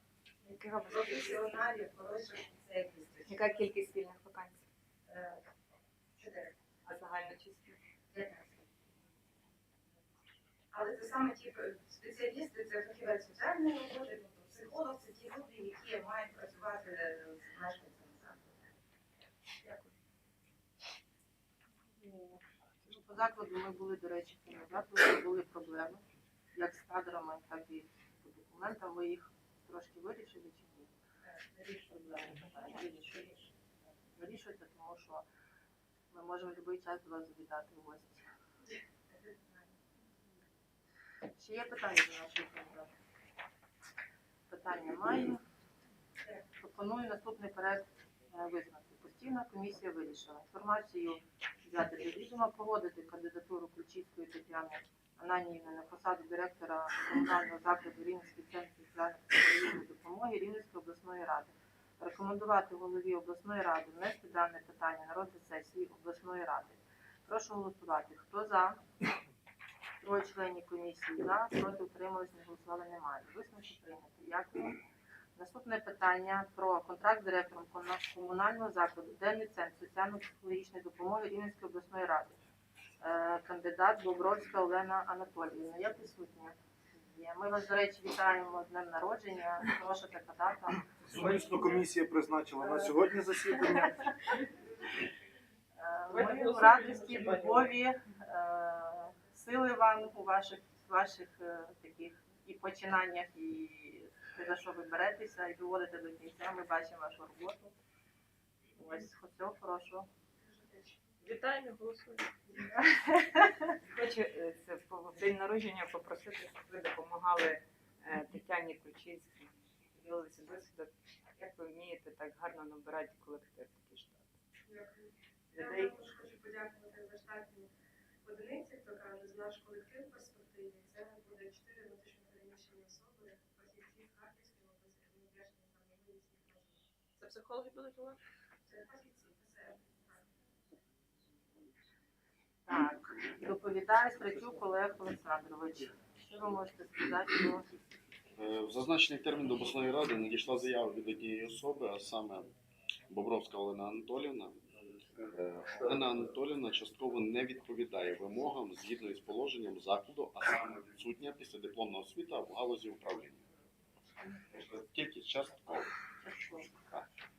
професіоналів, хороших спеціалістів. Яка кількість вільних вакансій? Е, Чотири. А загальна чисельність? 15. Але це саме ті спеціалісти, це фахівець соціальної роботи, тобто психолог, це ті люди, які мають працювати з мешканцями закладу. Дякую. По закладу ми були, до речі, цьому закладі були проблеми, як з кадрами, так і по документам. Ви їх трошки вирішили чи ні? Проблеми питання тому що ми можемо будь-який час до вас завітати в гості. Чи є питання до нашого кандидата? Питань немає. Пропоную наступний порядок е, визнати. Постійна комісія вирішила інформацію взяти до відома, кандидатуру Ключівської Тетяни Ананівни на посаду директора комунального закладу Рівненський центр соціальної допомоги Рівненської обласної ради. Рекомендувати голові обласної ради внести дане питання на розгляд сесії обласної ради. Прошу голосувати. Хто за? Троє членів комісії за, проти утримались, не голосували немає. Висновки прийнято. Дякую. Наступне питання про контракт з директором комунального закладу Денний центр соціально-психологічної допомоги Рівненської обласної ради. Е, Кандидат Бобровська Олена Анатоліївна. Я присутня. Ми вас, до речі, вітаємо з днем народження. Хороша така дата. Зумисно комісія призначила на сьогодні засідання. Е, Ми в радості, любові, е, сили вам у ваших, ваших таких і починаннях, і за що ви беретеся, і доводите до кінця. Ми бачимо вашу роботу. Ось, всього хорошого. Вітаємо, голосуємо. Хочу е, це по- в день народження попросити, щоб ви допомагали е, Тетяні Ключинській. Ділилися досвідом, як ви вмієте так гарно набирати колектив такий штат. Я також хочу подякувати за штатні одиниці, хто каже, за наш колектив перспективі. Це буде чотири внутрішньо переміщені особи, фахівці з Харківської області, тому вдячні за можливість їх можливість. Це психологи будуть? Це так. Так, доповідає Стратюк Олег Олександрович. Що ви можете сказати про Е, В зазначений термін до обласної ради надійшла заява від однієї особи, а саме Бобровська Олена Анатолівна. Е, Олена Анатолівна частково не відповідає вимогам згідно із положенням закладу, а саме відсутня післядипломна освіта в галузі управління. Тільки частково. частково?